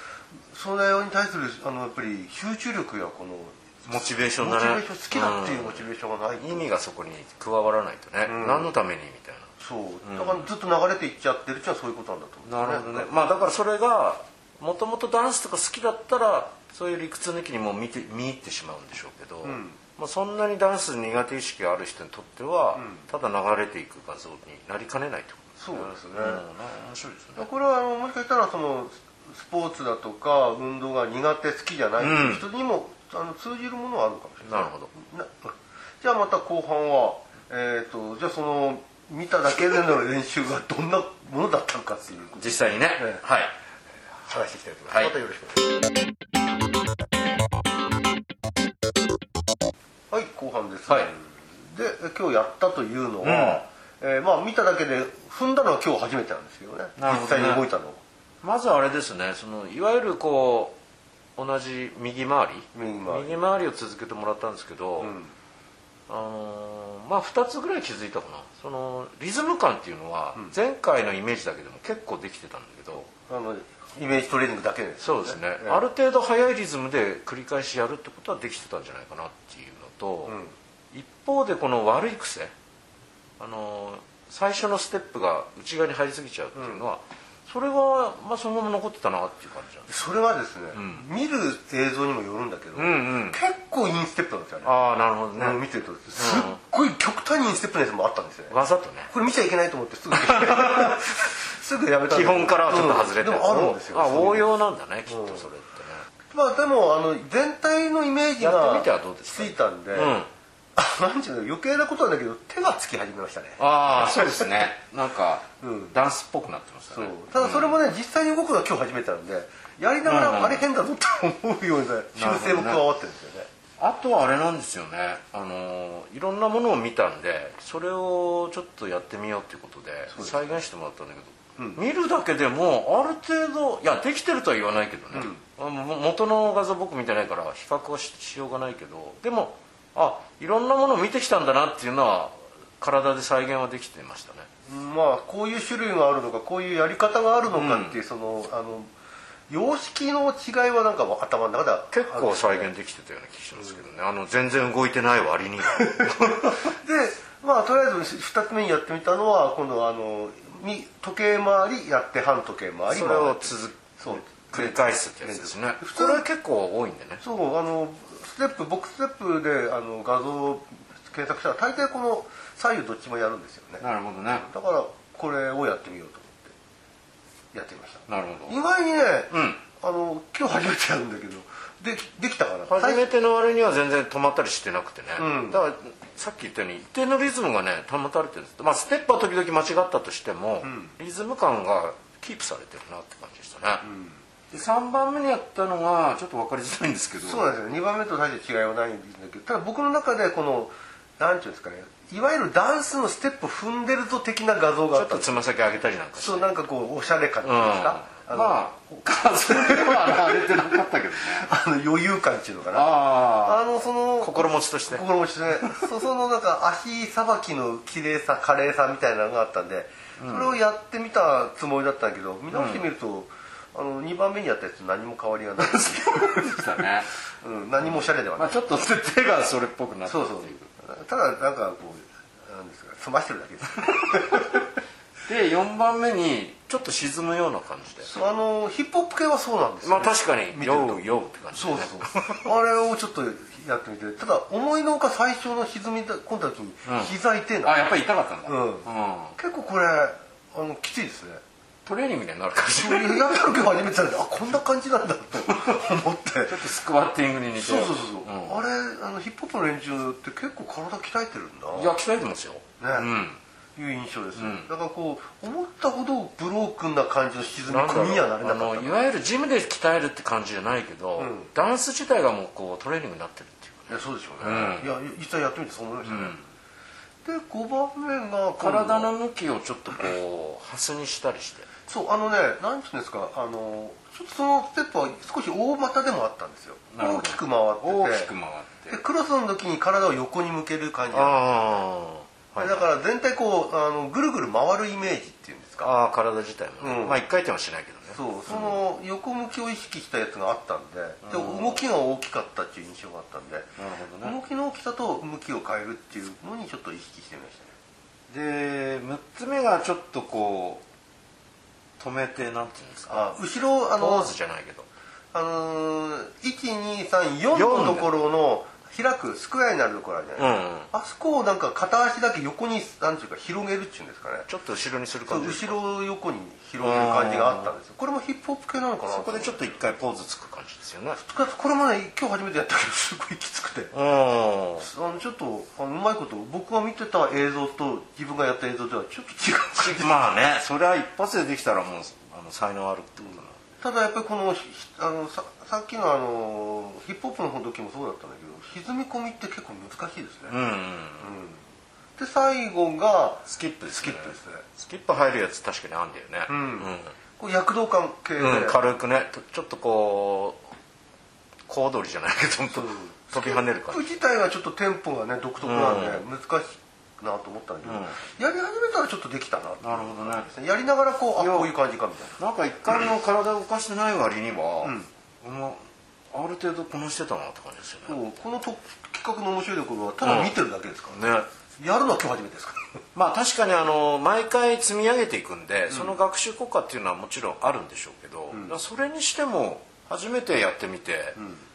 それに対するあのやっぱり集中力やこのモチベーションモだチベねーション好きだっていうモチベーションがないと、うん意味がそこに加わらないとね、うん何のためにみたいそうだからずっと流れていっちゃってるっていうのはそういうことなんだとな思うなるほどねまあだからそれがもともとダンスとか好きだったらそういう理屈抜きにもう見て見入ってしまうんでしょうけど、んまあ、そんなにダンス苦手意識がある人にとっては、ただ流れていく画像になりかねないってことそうですね、うん、面白いですねこれはあのもしかしたらそのスポーツだとか運動が苦手好きじゃないっていう人にも、あの通じるものはあるかもしれないなるほどなじゃあまた後半はえっ、とじゃあその見ただけでの練習がどんなものだったのかっていうこと実際にね、ええはい話していきたいと思います、まはいたよろしくお願いしますはい後半です、はいでえ今日やったというのは、えーまあ見ただけで踏んだのは今日初めてなんですけどねなるほどね実際に動いたのまずあれですねそのいわゆるこう同じ右回り右回り右回りを続けてもらったんですけど、うんあのーまあ2つぐらい気づいたかなそのリズム感っていうのは前回のイメージだけでも結構できてたんだけどあのイメージトレーニングだけです、そうですね、ええある程度速いリズムで繰り返しやるってことはできてたんじゃないかなっていうのと、一方でこの悪い癖あのー最初のステップが内側に入りすぎちゃうっていうのは、それは、まあ、そのまま残ってたなっていう感じなんですそれはですね、見る映像にもよるんだけど、んうん結構インステップなんですよねああなるほどね、あの見てるとすっごい極端にインステップのやつもあったんですよね、わざとねこれ見ちゃいけないと思って すぐすぐやめたん基です本からはちょっと外れて、うんでもあるんですよあそういうの応用なんだねきっとそれってね、まあでもあの全体のイメージやってがみてはどうですつかいたんで、うん あなんていうの余計なことなんだけど手がつき始めましたねああそうですねなんか、うんダンスっぽくなってましたそうねただそれもね、実際に動くのは今日初めてなんでやりながうんうらんあれ変だぞって思うような修正も加わってるんですよねあとはあれなんですよねあのーいろんなものを見たんでそれをちょっとやってみようっていうことで再現してもらったんだけど、見るだけでもある程度いやできてるとは言わないけどね、あも元の画像僕見てないから比較はししようがないけどでもあいろんなものを見てきたんだなっていうのは体で再現はできてましたねまあこういう種類があるのかこういうやり方があるのかっていう、そのあの様式の違いはなんか頭の中では結構再現できてたような気がしますけどね、あの全然動いてない割 にはでまあとりあえず2つ目にやってみたのは今度はあのみ時計回りやって反時計回りそれを続そう繰り返すってやつですね普通これは結構多いんでねそうあのステップ僕ステップであの画像を検索したら大抵この左右どっちもやるんですよねなるほどねだからこれをやってみようと思ってやってみましたなるほ意外にね、うんあの今日初めてやるんだけどでできたかなど初最めての割には全然止まったりしてなくてね、うんだからさっき言ったように一定のリズムがね保たれてるんです、まあ、ステップは時々間違ったとしても、リズム感がキープされてるなって感じでしたね、で3番目にやったのがちょっと分かりづらいんですけどそうなんですよ2番目と大して違いはないんだけどただ僕の中でこのなんていうんですかねいわゆるダンスのステップ踏んでるぞ的な画像がちょあっったとんですつま先上げたりなんかしてそうなんかこうおしゃれ感っていうんですか、うのん、まあ数ではあれてなかったけどねあの余裕感っていうのかなああのそのあ心持ちとして心持ちで、ね、そそのなんか足さばきの綺麗さ華麗さみたいなのがあったんで、それをやってみたつもりだったんだけど見直してみると、あの2番目にやったやつと何も変わりがない、 だね、うん、何もおしゃれではないまあ、ちょっと手がそれっぽくなったそうってそういうただなんかこうなんですか澄ましてるだけ ですで4番目にちょっと沈むような感じであのヒップホップ系はそうなんですよ、まあ確かに「見てるとようよう」って感じでそね、うそうあれをちょっとやってみてただ思いのほか最初の歪み込んだ時にん膝痛いな、あやっぱり痛かったんだうん結構これあのきついですねトレーニングになるかもしれないやったら今日初めてなんであこんな感じなんだと思ってスクワッティングに似てそうるそうそうそう、あれあのヒップホップの連中って結構体鍛えてるんだんいや鍛えてますよ、うんいう印象です、だからこう思ったほどブロークンな感じの沈みなんだろう込みにはなれなかあったのいわゆるジムで鍛えるって感じじゃないけど、んダンス自体がもうこうトレーニングになってるっていういかやそうでしょうね、いや実際やってみてそう思いましたね、で5番目が今度体の向きをちょっとこうハスにしたりしてそうあのね何て言うんですかあのちょっとそのステップは少し大股でもあったんですよなるほど大きく回ってて大きく回っでてクロスの時に体を横に向ける感じああ、はい、だから全体こうあのぐるぐる回るイメージっていうんですかああ体自体もね、うんまあ1回転はしないけどねそうその横向きを意識したやつがあったんでで動きが大きかったっていう印象があったんでなるほどね動きの大きさと向きを変えるっていうのにちょっと意識してみましたねで6つ目がちょっとこう止めてなんていうんですかあ後ろあポのーズじゃないけどあのー、1234のところの開くスクエアになるところあるじゃうないですか、ん、うん、あそこをなんか片足だけ横になんていうか広げるっていうんですかねちょっと後ろにするそ感うじです後かろ横に広げる感じがあったんですよこれもヒップホップ系なのかなそこでちょっと一回ポーズつく感じですよねこれもね今日初めてやったけどすごいきつくてあうんのちょっとあのうまいこと僕が見てた映像と自分がやった映像ではちょっと違う感じまあねそれは一発でできたらもうあの才能あるってことなのただやっぱりこのひあのささっきのあのヒップホップの方の時もそうだったんだけど沈み込みって結構難しいですね、うん、うん、で最後がスキップですスねキップですねスキップ入るやつ確かにあんだよねうんこう躍動感系で、うん、軽くねとちょっとこう小躍りじゃないけどそう飛び跳ねる感スキップじ自体はちょっとテンポがね独特なんで、難しいなと思ったんだけど、うんやり始めたらちょっとできたなってなるほどねやりながらこうあこういう感じかみたいなんか一回も体動かしてない割には、もうある程度こなしてたなって感じですよなね、そうこのと企画の面白いところはただ見てるだけですから、ねやるのは今日初めてですからまあ確かにあの毎回積み上げていくんで、その学習効果っていうのはもちろんあるんでしょうけど、だからそれにしても初めてやってみて、